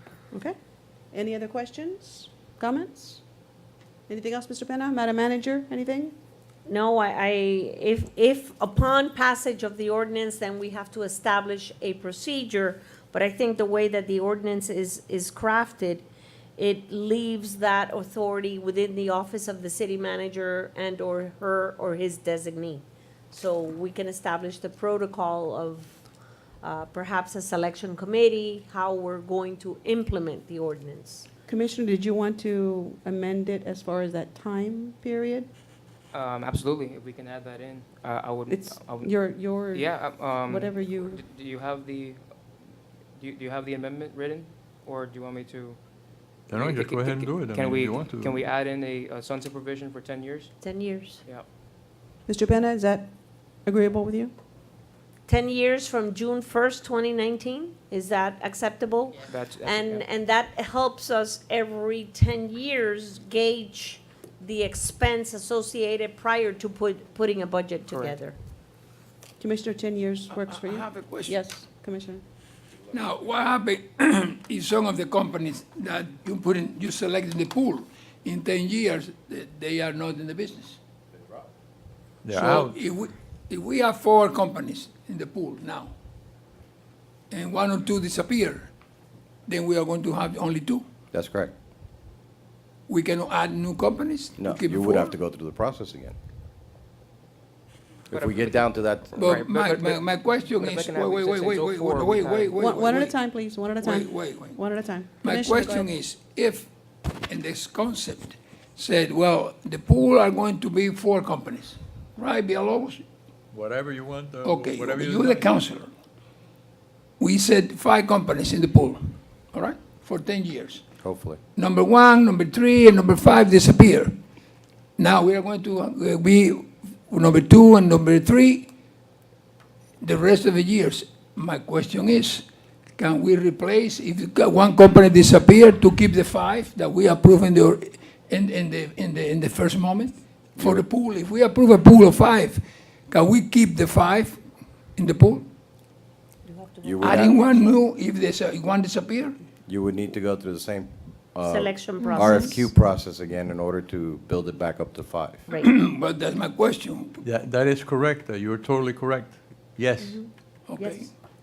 Okay. Any other questions, comments? Anything else, Mr. Penna? Madam Manager, anything? No, I, I, if, if upon passage of the ordinance, then we have to establish a procedure. But I think the way that the ordinance is, is crafted, it leaves that authority within the office of the city manager and/or her or his designee. So we can establish the protocol of uh, perhaps a selection committee, how we're going to implement the ordinance. Commissioner, did you want to amend it as far as that time period? Um, absolutely, if we can add that in, uh, I would. It's I would- your, your, Yeah, um. whatever you, d- Do you have the, do you, do you have the amendment written, or do you want me to? No, no, just go ahead and do it. I Can mean, if we- you want to. Can we add in a uh, sunset provision for ten years? Ten years. Yeah. Mr. Penna, is that agreeable with you? 10 years from June 1st, 2019? Is that acceptable? That's. that's- And, yeah. and that helps us every 10 years gauge the expense associated prior to put, putting a budget Correct. together. Commissioner, 10 years works for I you? have a question. Yes, Commissioner. Now, what happened if some of the companies that you put in, you select in the pool, in ten years, th- they are not in the business? They're so out. If we, if we have four companies in the pool now, and one or two disappear, then we are going to have only two. That's correct. We cannot add new companies. to No, keep you would four? have to go through the process again. But If we if- get down to that, Right, But but- my, but- my, but- my question but is, back in wait, wait, wait, Athens, wait, until wait, oh four, wait, we wait, had- wait, wait. One one at a wait. time, please, one at a Wait, time. wait, wait. One at a time. My Commissioner, go question ahead. is, if, in this concept, said, well, the pool are going to be four companies, right, Villalobos? Whatever you want, uh, Okay, whatever you. you're the decide. counselor. We said five companies in the pool, all right, for ten years. hopefully. Number one, number three, and number five disappear. Now we are going to uh, be number two and number three the rest of the years. My question is, can we replace, if one company disappeared, to keep the five that we approve in the, in, in the, in the, in the first moment? For the pool, if we approve a pool of five, can we keep the five in the pool? You would, Adding have- one new if there's, a- one disappear? you would need to go through the same uh, Selection process. RFQ process again in order to build it back up to five. Right. But that's my question, That, that is correct. Uh, You're totally correct. Yes. okay? Yes.